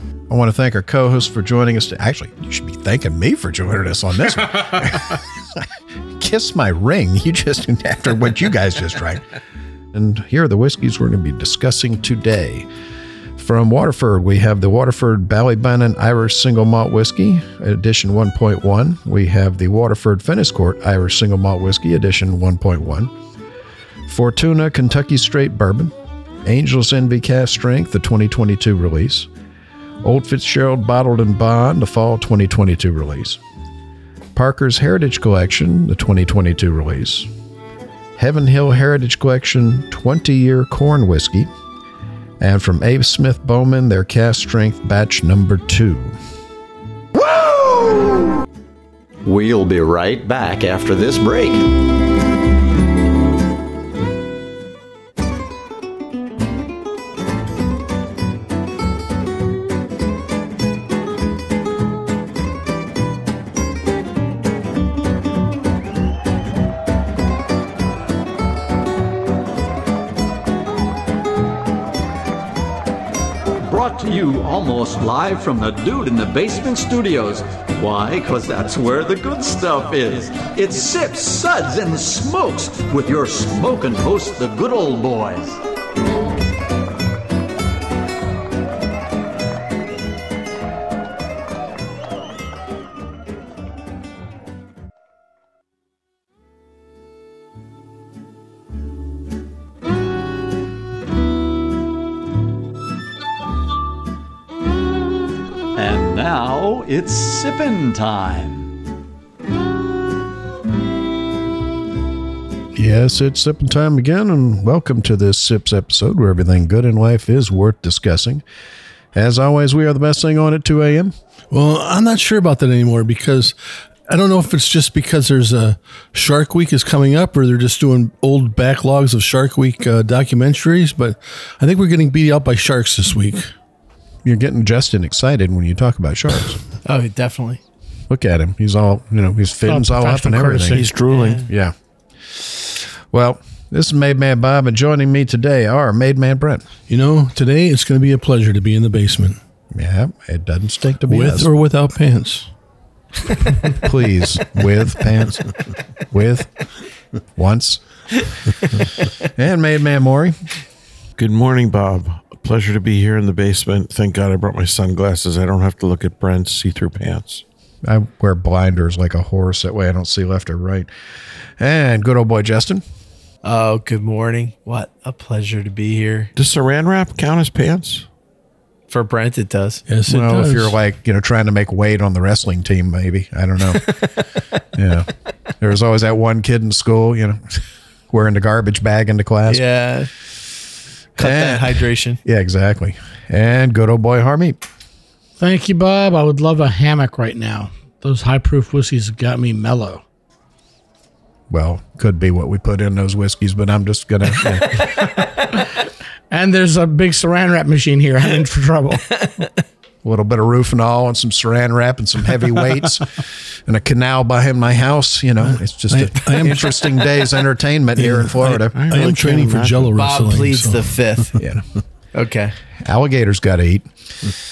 I want to thank our co hosts for joining us. To, actually, you should be thanking me for joining us on this one. Kiss my ring. You just, after what you guys just drank. And here are the whiskeys we're going to be discussing today. From Waterford, we have the Waterford Ballybannon Irish Single Malt Whiskey, Edition 1.1. We have the Waterford Fenniscourt Irish Single Malt Whiskey, Edition 1.1. Fortuna Kentucky Straight Bourbon, Angel's Envy Cast Strength, the 2022 release. Old Fitzgerald Bottled and Bond, the fall 2022 release. Parker's Heritage Collection, the 2022 release. Heaven Hill Heritage Collection 20 year corn whiskey. And from Abe Smith Bowman, their cast strength batch number two. We'll be right back after this break. Brought to you almost live from the Dude in the Basement Studios. Why? Because that's where the good stuff is. It's Sips, Suds, and Smokes with your smoking host, the good old boys. And now it's sippin' time. Yes, it's sipping time again, and welcome to this Sips episode where everything good in life is worth discussing. As always, we are the best thing on at 2 a.m. Well, I'm not sure about that anymore because I don't know if it's just because there's a Shark Week is coming up or they're just doing old backlogs of Shark Week uh, documentaries, but I think we're getting beat out by sharks this week. You're getting Justin excited when you talk about sharks. Oh, definitely. Look at him. He's all, you know, his fins all up and Professional courtesy. everything. He's drooling. Yeah. Well, this is Made Man Bob, and joining me today are Made Man Brent. You know, today it's going to be a pleasure to be in the basement Yeah, it doesn't stink to be with us. or without pants. Please, with pants, with once. and Made Man Maury. Good morning, Bob. A pleasure to be here in the basement. Thank God I brought my sunglasses. I don't have to look at Brent's see through pants. I wear blinders like a horse. That way I don't see left or right. And good old boy Justin. Oh, good morning. What a pleasure to be here. Does saran wrap count as pants? For Brent, it does. Yes, it well, does. if you're like, you know, trying to make weight on the wrestling team, maybe. I don't know. yeah. There was always that one kid in school, you know, wearing the garbage bag into class. Yeah. Cut that And- hydration. Yeah, exactly. And good old boy Harmeet. Thank you, Bob. I would love a hammock right now. Those high proof whiskeys have got me mellow. Well, could be what we put in those whiskeys, but I'm just gonna. yeah. And there's a big saran wrap machine here. I'm in for trouble. A little bit of roofenol and some saran wrap and some heavy weights and a canal behind my house. You know, it's just an I- I am- interesting day's entertainment here in Florida. I am really training can't for imagine. jello Bob wrestling. pleads so- the fifth. yeah. Okay. Alligators got to eat.